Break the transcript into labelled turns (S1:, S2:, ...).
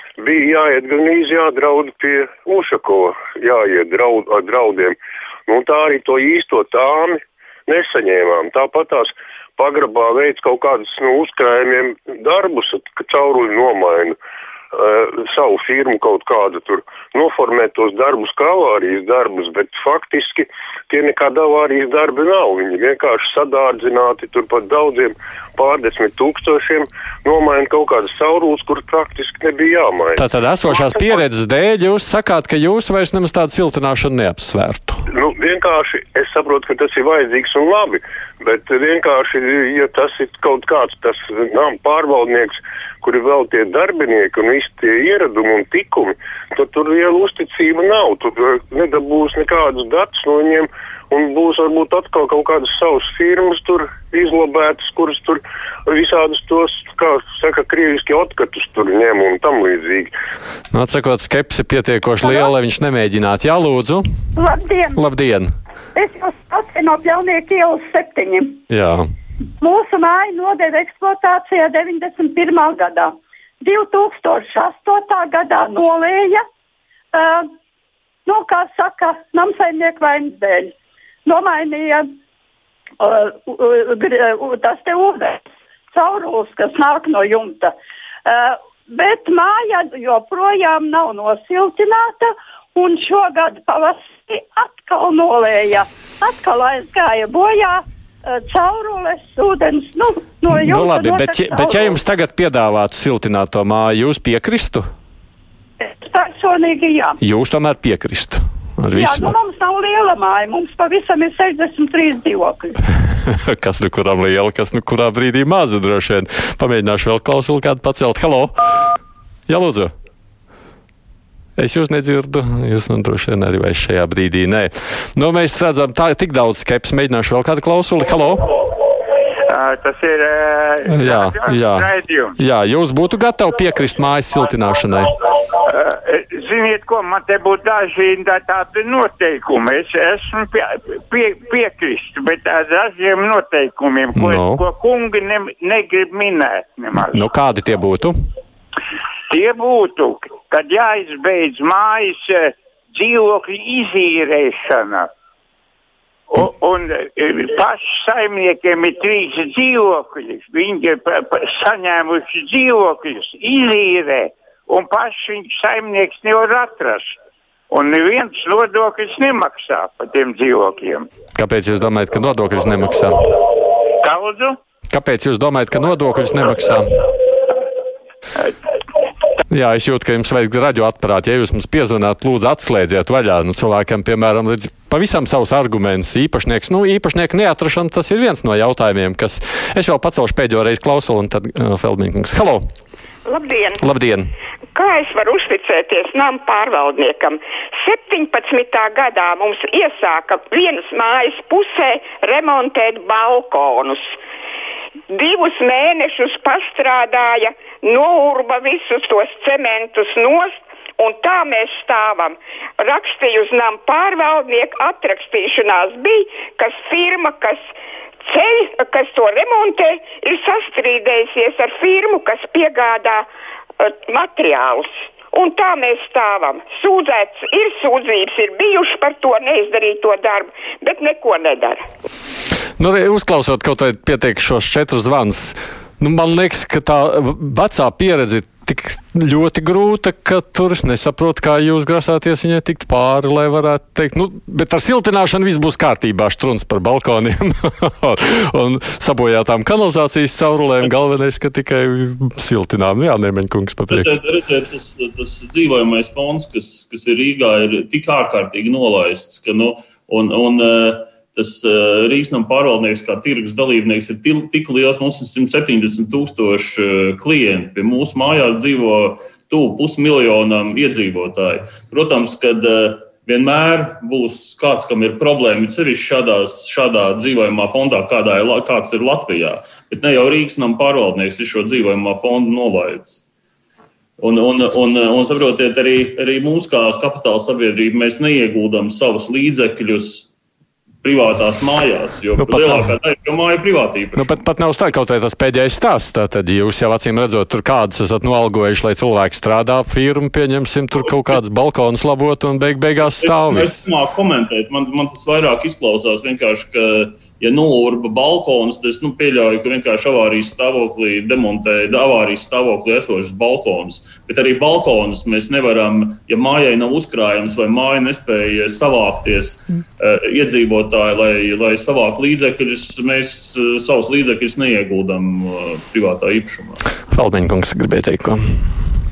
S1: Bija jāiet gan īsi jādraud pie Ušakova, jāiet draud, ar draudiem. Nu, tā arī to īsto tāmi nesaņēmām. Tāpat tās pagrabā veids kaut kādus nu, uzkrājumiem darbus, ka cauruļu nomainu. uh, savu firmu kaut kādu tur noformēt tos darbus kā avārijas darbus, bet faktiski tie nekāda avārijas darbi nav. Viņi vienkārši sadārdzināti turpat daudziem pārdesmit tūkstošiem, nomaina kaut kādas saurules, kuras praktiski nebija jāmaina.
S2: Tātad esošās pieredzes dēļ jūs sakāt, ka jūs vairs nemaz tādu siltināšanu neapsvērtu.
S1: Nu, vienkārši es saprotu, ka tas ir vajadzīgs un labi, bet vienkārši, ja tas ir kaut kāds tas nama pārvaldnieks, kur ir vēl tie darbinieki un visi tie ieradumi un tikumi, tad tur liela uzticība nav. Tur nedabūs nekādus datus no viņiem. Un būs varbūt atkal kaut kādas savas firmas tur izlabētas, kuras tur visādus tos, kā saka, krieviski otkatus tur ņem un tam līdzīgi.
S2: Nu, atsakot, skepsi pietiekoši liela, lai viņš nemēģinātu. Jā, lūdzu.
S3: Labdien!
S2: Labdien!
S3: Es jūs pats no Pļaunieku ielas septiņi.
S2: Jā.
S3: Mūsu māja nodeva eksploatācijā 91. gadā. 2008. gadā nolēja, uh, nu, kā saka, namsaimnieku vainas dēļ. Nomainīja uh, uh, tas te ūdens caurulis, kas nāk no jumta. Uh, bet māja joprojām nav nosiltināta, un šogad pavasarī atkal nolēja, atkal aizgāja bojā caurules, ūdens, nu, no.
S2: Nu, labi, bet, ja, bet ja jums tagad piedāvātu siltināt to māju, jūs piekristu?
S3: Personīgi jā.
S2: Jūs tomēr piekristu.
S3: Jā, nu mums nav liela māja, mums pavisam ir 63 dzīvokļi.
S2: kas nu kuram liela, kas nu kurā brīdī maza droši vien. Pamēģināšu vēl klausuli kādu pacelt. Halo! Jā, lūdzu! Es jūs nedzirdu, jūs nu droši vien arī vairs šajā brīdī nē. Nu, mēs redzam, tā ir tik daudz skepsis. Mēģināšu vēl kādu klausuli. Halo!
S4: Tas ir
S2: Jā, jā. Jā, jūs būtu gatavi piekrist mājas siltināšanai.
S4: Ziniet, ko man te būtu daži tā- tādi noteikumi. Es esmu pie, pie, piekrist, bet ar dažiem noteikumiem, ko,
S2: Nu.
S4: ko kungi ne, negrib minēt. Nemaz.
S2: Nu, kādi tie būtu?
S4: Tie būtu, kad jāizbeidz mājas eh, dzīvokļu izīrēšana. Un, un eh, paši saimniekiem ir trīs dzīvokļi. Viņi ir pa- pa- saņēmuši dzīvokļus, izīrē, un paši viņš saimnieks nevar atrast. Un neviens nodokļus nemaksā par tiem dzīvokļiem.
S2: Kāpēc jūs domājat, ka nodokļus nemaksā?
S4: Daudzu?
S2: Kāpēc jūs domājat, ka nodokļus nemaksā? Jā, es jūtu, ka jums vajag radioaparātu. Ja jūs mums piezvanāt, lūdzu, atslēdziet vaļā. Nu, cilvēkam, piemēram, līdz pavisam savus argumentus. Īpašnieks, nu, īpašnieku neatrašana, tas ir viens no jautājumiem, kas es vēl pacelšu pēdējo reizi klausulu, un tad uh, Feldmīkungs. Halo!
S5: Labdien!
S2: Labdien!
S5: Kā es varu uzticēties nama pārvaldniekam? 17. gadā mums iesāka vienas mājas pusē remontēt balkonus. Divus mēnešus pastrādāja, nourba visus tos cementus nost, un tā mēs stāvam. Rakstīju uz nama pārvaldnieku, atrakstīšanās bija, kas firma, kas ceļ, kas to remontē, ir sastrīdējusies ar firmu, kas piegādā uh, materiālus. Un tā mēs stāvam. Sūdzēts ir sūdzības, ir bijušas par to neizdarīto darbu, bet neko nedara.
S2: Nu, uzklausot kaut vai pietiek šos četrus zvanus, nu, man liekas, ka tā vecā pieredze ir tik ļoti grūta, ka tur es nesaprotu, kā jūs grasāties viņai tikt pāri, lai varētu teikt, nu, bet ar siltināšanu viss būs kārtībā, štruns par balkoniem un sabojātām kanalizācijas caurulēm. Galvenais, ka tikai siltinām. Jā, Nemeņkungs papriekš.
S6: Redziet, tas, tas dzīvojamais fonds, kas, kas ir Rīgā, ir tik ārkārtīgi nolaists, ka nu, un, un, eh, tas uh, Rīgasnam pārvaldnieks, kā tirgus dalībnieks, ir tik liels. Mums ir 170 tūkstoši uh, klienti. Pie mūsu mājās dzīvo tuvu pusmiljonam iedzīvotāju. Protams, kad uh, vienmēr būs kāds, kam ir problēma, it sevišķi šādās, šādā dzīvojamā fondā, kādā ir, kāds ir Latvijā. Bet ne jau Rīgasnam pārvaldnieks ir šo dzīvojamā fondu nolaidis. Un, un, un, un saprotiet, arī, arī mūsu kā kapitāla sabiedrība, mēs neieguldam savus līdzekļus privātās mājās, jo
S2: Nu,
S6: lielākā daļa jau māju privātība.
S2: Nu, pat, pat nav tā, kaut vai tas pēdējais stāsts. Tad jūs jau acīm redzot, tur kādas esat noalgojuši, lai cilvēki strādā firmu, pieņemsim, tur kaut kādas balkonus labot un beig beigās stāv.
S6: Es nemāku komentēt, man, man tas vairāk izklausās vienkārši, ka ja nolurba balkonus, tad es nu, pieļauju, ka vienkārši avārijas stāvoklī demontē avārijas stāvoklī esošus balkonus. Bet arī balkonus mēs nevaram, ja mājai nav uzkrājums vai māja nespēja savākties mm. uh, iedzīvotāji, lai, lai savāktu līdzekļus, mēs uh, savus līdzekļus neieguldam uh, privātā īpašumā.
S2: Falmeņkungs gribēja teikt, ko.